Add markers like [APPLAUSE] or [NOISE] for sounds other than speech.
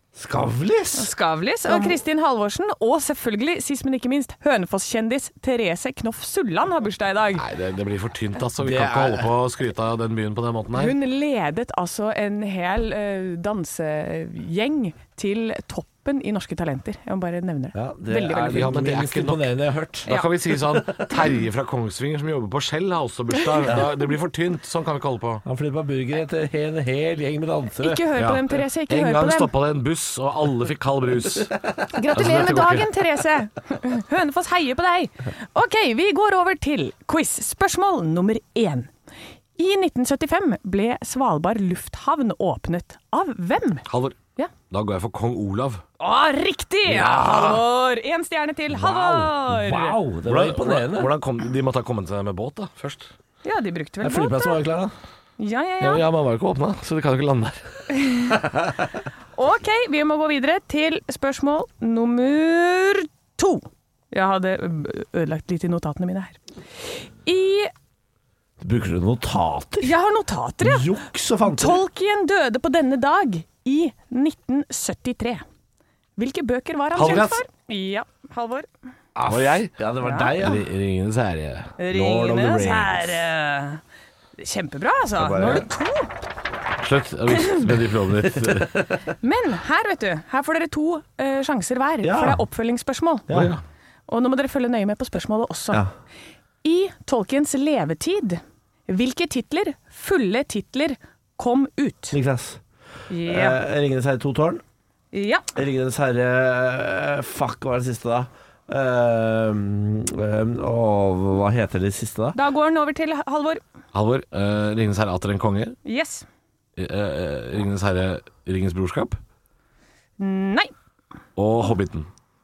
Skavlis! Skavlis og Kristin Halvorsen. Og selvfølgelig, sist men ikke minst, Hønefoss-kjendis Therese Knoff Sulland har bursdag i dag. Nei, det, det blir for tynt, altså. Vi Det kan ikke er- holde på å skryte av den byen på den måten her. Hun ledet altså en hel eh, dansegjeng til toppen i Norske Talenter. Jeg må bare nevne det. Ja, det veldig, er veldig Ja, fint. men det det er minst ikke nok. imponerende jeg har hørt. Da kan vi si sånn Terje fra Kongsvinger som jobber på Skjell, har også [LAUGHS] bursdag. Da, det blir for tynt. Sånn kan vi ikke holde på. Han flippa burger etter en hel gjeng med dansere. Ikke hør Ja. på dem, Therese. Ikke En hør gang på dem. stoppa det en buss, og alle fikk kald [LAUGHS] brus. Gratulerer Altså, dette med går dagen, [LAUGHS] Therese! Hønefoss heier på deg! Ok, vi går over til quiz. Spørsmål nummer én. I 1975 ble Svalbard lufthavn åpnet av hvem? Halvor, Ja. da går jeg for kong Olav. Å, riktig! Halvor! Én stjerne til Halvor! Wow, det var imponerende. hvordan kom, de måtte ha kommet seg med båt da, først? Ja, de brukte vel båt, Flyplassen da. var jo klar, da. Ja, ja, Ja, ja. Man var jo ikke åpna, så de kan jo ikke lande der. Ok, vi må gå videre til spørsmål nummer to. Jeg hadde ø- ødelagt litt i notatene mine her. I Bruker du notater? Jeg har notater, ja! Juks og fanter. Tolkien døde på denne dag i 1973. Hvilke bøker var han Halvor, kjent for? Ja, Halvor. Var det jeg? Ja, det var Ja. deg, ja. Ah, Ringenes herre. Ringenes herre. Kjempebra, altså. Nå er det to. Slutt å vise med diplomet [LAUGHS] ditt. Men her, vet du, her får dere to eh, sjanser hver, Ja. for det er oppfølgingsspørsmål. Ja. Og nå må dere følge nøye med på spørsmålet også. Ja. I Tolkiens levetid, hvilke titler, fulle titler, kom ut? Niklas. Ja. Eh, Ringenes herre to tårn. ja. Ringenes herre eh, Fuck, hva er det siste, da? Eh, eh, åh, hva heter det siste, da? Da går den over til Halvor. Halvor, eh, Ringenes herre atter en konge. Yes. Eh, eh, Ringenes herre Ringens brorskap. Nei. Og Hobbiten.